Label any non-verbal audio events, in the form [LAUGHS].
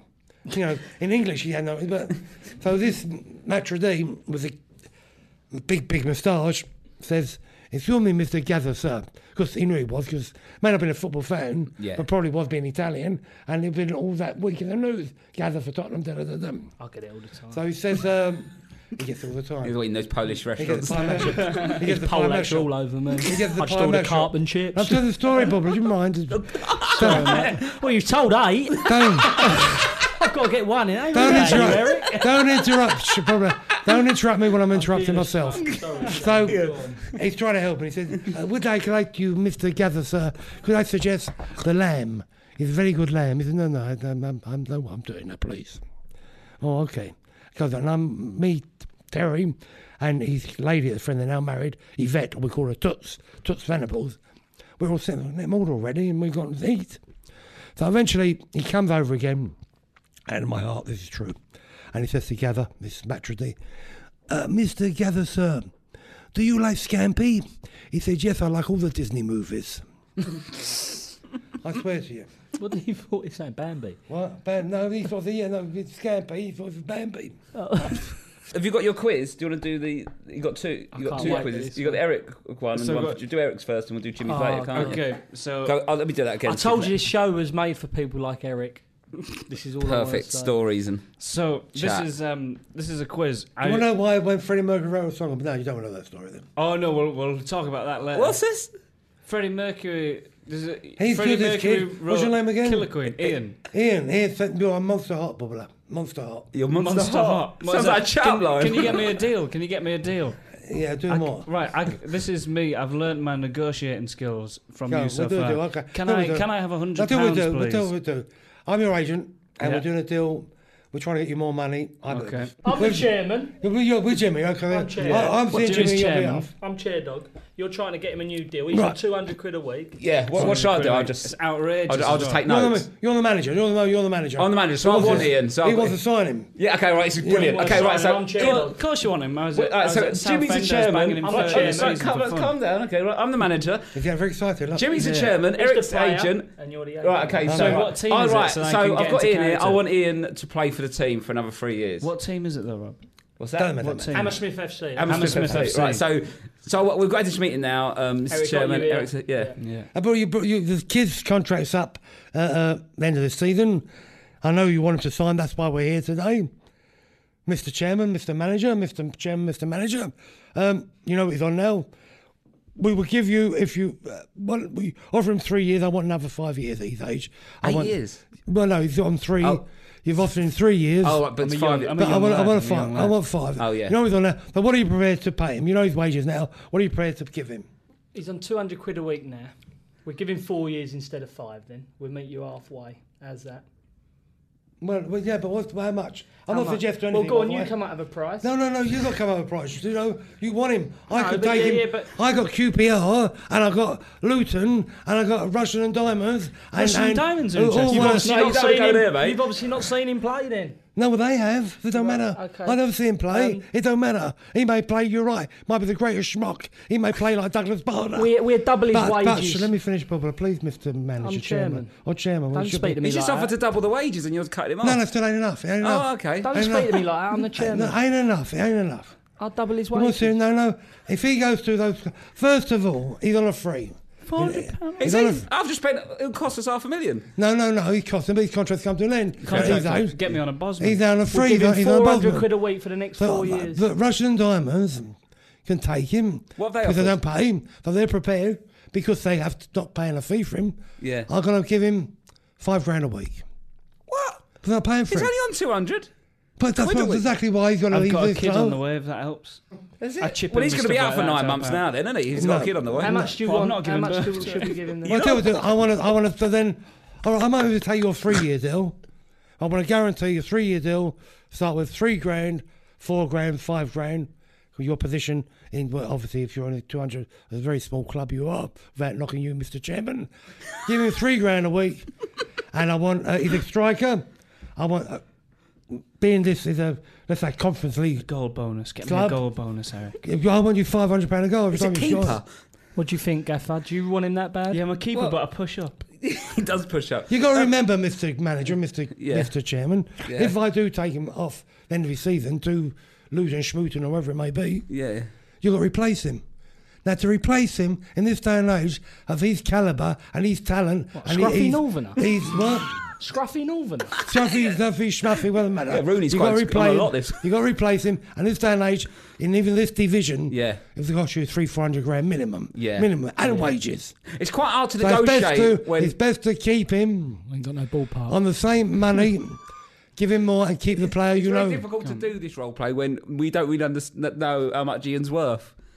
You know, in English he had no. But so this maître d' with a big, big moustache says, "Excuse me, Mister Gazza, sir," because he knew he was. Because may not have been a football fan, Yeah. but probably was being Italian, and he'd been all that week in the news. Gazza for Tottenham, da da da da. I get it all the time. So he says, um, [LAUGHS] he gets it all the time. He's eating those Polish He gets restaurants. the pie masher. He gets the pie Pole all over me. He gets the I just pie ordered masher. carp and chips. I'll tell the story, Bob. Do you mind? [LAUGHS] well, you've told eight. [LAUGHS] Don't, I've got to get one in. Ain't don't you, Eric? interrupt. Don't interrupt. sh- probably- Don't interrupt me when I'm interrupting myself. So he's trying to help, and he says, uh, "Would I like you, Mister Gazza, sir? Could I suggest the lamb? It's a very good lamb." He said, "No, no, I, I'm, I'm, I'm, no, I'm doing that, please." Oh, okay. Because and I'm me, Terry, and his lady, a friend, they're now married, Yvette, we call her Toots, Toots Venables. We're all sitting them all already, and we've got to eat. So eventually, he comes over again, and in my heart, this is true. And he says to Gazza, this Matrody, uh, Mr. Gazza, sir, do you like Scampi? He said, yes, I like all the Disney movies. [LAUGHS] I swear to you. What did he thought he was saying? Bambi. What? Bam, no, he thought, yeah, no, it's Scampi, he thought it was Bambi. [LAUGHS] Have you got your quiz? Do you want to do the? You got two. You got can't two wait for quizzes. this You got the Eric one and So one. got- for- do Eric's first, and we'll do Jimmy's Oh, later. Can't we? Okay, so Go, oh, let me do that again. I told you this show was made for people like Eric. This is all I wanna Perfect say. stories and so this Chat. is um this is a quiz. Do I, you want to know why when Freddie Mercury wrote a song? But no, you don't want to know that story then. oh no, we'll we'll talk about that later. what's this? Freddie Mercury? Does it, He's Freddie good, this Mercury kid. What's your name again? Killer Queen. Ian. Ian, Ian said you're a monster hot bubbler. Monster hot. Your Monster Hot. What Sounds is like a chat can, line. Can you get me a [LAUGHS] deal? Can you get me a deal? Yeah, do I- more. right, I, this is me. I've learned my negotiating skills from Go, you we'll so do far. deal. Okay. Can No, I do- can I have a hundred That's what we pounds, do. We'll please? do what we do. I'm your agent, and Yeah. we're doing a deal. We're trying to get you more money. I'm, Okay. I'm the chairman. We're, you're, we're Jimmy, okay? I'm chair. I, I'm What, Jimmy chairman? I'm chair dog. You're trying to get him a new deal. He's Right. on 200 quid a week. Yeah. What, what should I do? I'll It's just. outrageous. I'll, I'll just take You're notes. the, you're the manager. You're the, you're the manager. I'm the manager, so I want to- Ian. So he I've wants to sign him. Yeah. Okay. Right. This is brilliant. Okay. Right. So. Of course you want him. I was, Wait, uh, so Jimmy's the Southend, I was chairman. I'm the a chairman. season calm, for fun. calm down. Okay. Right. I'm the manager. He's getting very excited. Look. Jimmy's the chairman. Eric's the agent. And you're the agent. Right. Okay. So So what team All is it right. so I So can I've got Ian here. I want Ian to play for the team for another three years. What team is it though, Rob? What's Doesn't. What team? Hammersmith FC. Hammersmith, Hammersmith FC. FC. Right. So. So what- we've got into this meeting now, um, Mr. Eric Chairman. you here. Eric's, yeah. Yeah. Uh, but you, but you, the kid's contract's up uh, uh, the end of the season. I know you want him to sign. That's why we're here today. Mr. Chairman, Mr. Manager, Mr. Chairman, Mr. Manager. Um, you know what he's on now. We will give you if you uh, want. We offer him three years. I want another five years at his age. I Eight want, years? Well, no, he's on three. Oh. You've offered him three years. Oh, but I'm it's a five. young- I'm But I want, I want a five. I want five. Oh, yeah. You know he's on now. But what are you prepared to pay him? You know his wages now. What are you prepared to give him? He's on 200 quid a week now. We're giving four years instead of five then. We'll meet you halfway. How's that? Well, well yeah, but what's how much? I'm How not much? suggesting Well, anything. go by on, the you way. come out of a price. No, no, no. You got to come up with a price. You know, you want him. I No, could but take yeah, him. yeah, but- I got QPR and I got Luton and I got Rushden and Diamonds. And, Rushden and Diamonds are all- all interesting. You've wanna- obviously, you not wanna seen him, there, mate. you've obviously not seen him play then. No, well, they have. It don't Right, matter. okay. I never see him play. Um, it don't matter. He may play. You're right. Might be the greatest schmuck. He may play like Douglas Bader. We're, we're double his but, but wages. let me finish, Bubba, please, Mr. Manager, I'm chairman. or chairman. well, Don't speak be. to me He's just offered to double the wages and you're cutting him off. No, no, still ain't enough. It ain't enough. Oh, okay. Don't Ain't speak enough. to me like that. I'm the chairman. No, ain't enough. It ain't enough. I'll double his You want wages. to, no, no. If he goes through those, first of all, he's on a free. Is He's he? on a, I've just spent. It'll cost us half a million. no, no, no. He cost him. His contract's come to an end. He's Contract, out. Get me on a Bosman. He's down a We'll free. give him He's on a 400 Bosman. quid a week for the next But, four years. but Rushden Diamonds can take him What have they because they don't pay him. So they're prepared because they have to not paying a fee for him. Yeah. I'm going to give him five grand a week. What? But they're paying for He's him. only on two hundred. But that's Where do not exactly why he's going to I've leave got a this kid on the way, if that helps. Is I it? chip Well, in he's going to be out for that nine to months help now, then, isn't he? He's No. got a kid on the way. How much do you Well, I'm want? not How giving much birth to should we give him? Well, I tell you what, I want to, I want to, so then, all right, I'm going to take your three year deal. I want to guarantee you a three year deal, start with three grand, four grand, five grand. For your position in, well, obviously, if you're only 200, a very small club you are, without knocking you, Mr. Chairman, give him three grand a week. and I want, uh, he's a striker. I want, uh, being this is a, let's say, conference league. Goal bonus. Get me a goal bonus, Eric. I want you £500 a goal every He's a you keeper. score. What do you think, Gaffer? Do you want him that bad? Yeah, I'm a keeper, Well- but I push up. [LAUGHS] he does push up. You got to um, remember, Mr. Manager, Mr. Yeah. Mr. Chairman, Yeah. if I do take him off the end of his season to losing Schmooten, or whatever it may be, Yeah. you got to replace him. Now, to replace him in this day and age of his calibre and his talent, and Scruffy he's, Northerner? he's what? Scruffy Northern. Scruffy, Snuffy, Schmuffy, well, matter. Yeah, Rooney's you got quite to sc- on a lot this. You got to replace him, and this day and age, in even this division, Yeah. it's cost you three, four hundred grand minimum, Yeah. minimum, and wages. It's quite hard to So it's best negotiate to, when. it's best to keep him Ain't got no ballpark. on the same money, give him more, and keep the player It's you very know. difficult to do this role play when we don't really understand, know how much Ian's worth.